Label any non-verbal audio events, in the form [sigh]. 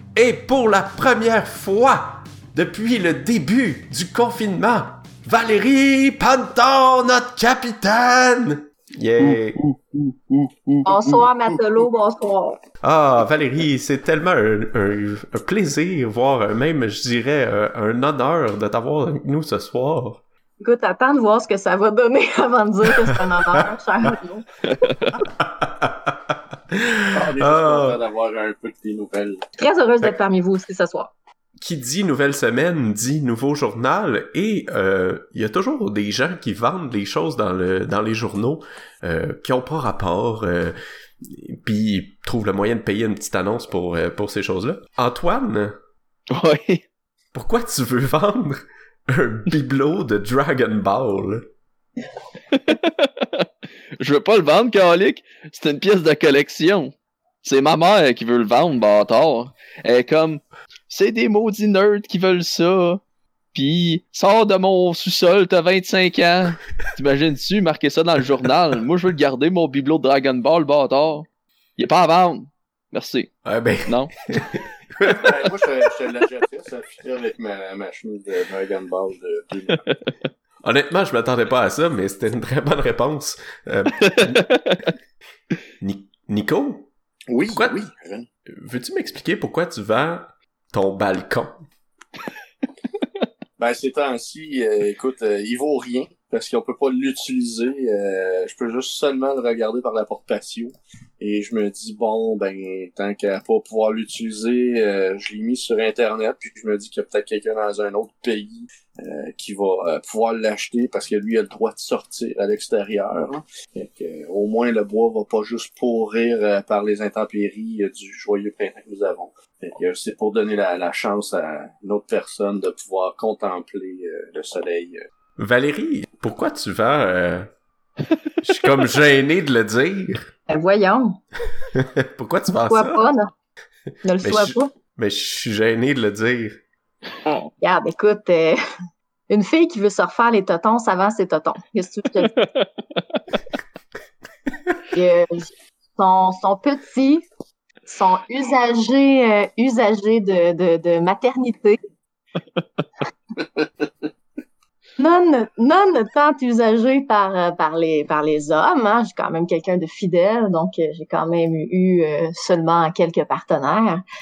et pour la première fois depuis le début du confinement, Valérie Panton, notre capitaine! Yeah! Bonsoir, Matelot, bonsoir. Ah, Valérie, c'est tellement un, un- un plaisir, voire même, je dirais, un, un honneur de t'avoir avec nous ce soir. Écoute, attends de voir ce que ça va donner [laughs] avant de dire que c'est un honneur, [laughs] cher. Ah, on est Ah. d'avoir un peu de tes nouvelles. Très heureuse d'être parmi vous aussi ce soir. Qui dit nouvelle semaine dit nouveau journal et euh, il y a toujours des gens qui vendent des choses dans le dans les journaux euh, qui ont pas rapport euh, puis ils trouvent le moyen de payer une petite annonce pour pour ces choses-là. Antoine, Oui. pourquoi tu veux vendre un bibelot de Dragon Ball? [laughs] Je veux pas le vendre, Calic. C'est une pièce de collection. C'est ma mère qui veut le vendre, bâtard. Elle est comme, c'est des maudits nerds qui veulent ça. Pis, sors de mon sous-sol, t'as 25 ans. T'imagines-tu marquer ça dans le journal? [laughs] Moi, je veux le garder, mon bibelot de Dragon Ball, bâtard. Il est pas à vendre. Merci. Ah ben Non? Ben, [laughs] moi, je, je l'ai déjà fait, ça fitait avec ma, ma chemise de Dragon Ball de 2000. Honnêtement, je m'attendais pas à ça, mais c'était une très bonne réponse. Euh, [laughs] Ni- Nico, Oui, Quoi? oui, veux-tu m'expliquer pourquoi tu vends ton balcon? [laughs] Ben, ces temps-ci, euh, écoute, euh, il vaut rien parce qu'on peut pas l'utiliser. euh, je peux juste seulement le regarder par la porte patio. Et je me dis, bon, ben, tant qu'à pas pouvoir l'utiliser, euh, je l'ai mis sur Internet, puis je me dis qu'il y a peut-être quelqu'un dans un autre pays euh, qui va euh, pouvoir l'acheter parce que lui a le droit de sortir à l'extérieur. hein. Fait que, euh, au moins, le bois va pas juste pourrir euh, par les intempéries euh, du joyeux printemps que nous avons. Fait que c'est pour donner la, la chance à une autre personne de pouvoir contempler euh, le soleil. euh. Valérie, pourquoi tu vends... euh, Je suis comme gêné de le dire. Ben, voyons, [laughs] pourquoi tu vends pourquoi ça? pas, non? Ne le Mais sois je- pas. Mais je suis gêné de le dire. Regarde, écoute, euh, [laughs] une fille qui veut se refaire les totons, ça vend ses totons. Qu'est-ce que tu veux que je [laughs] te dise? Sont, sont petits, sont usagés, usagés de, de, de maternité. [laughs] Non, non tant usagés par, euh, par, les, par les hommes. Hein. J'ai quand même quelqu'un de fidèle, donc euh, j'ai quand même eu euh, seulement quelques partenaires.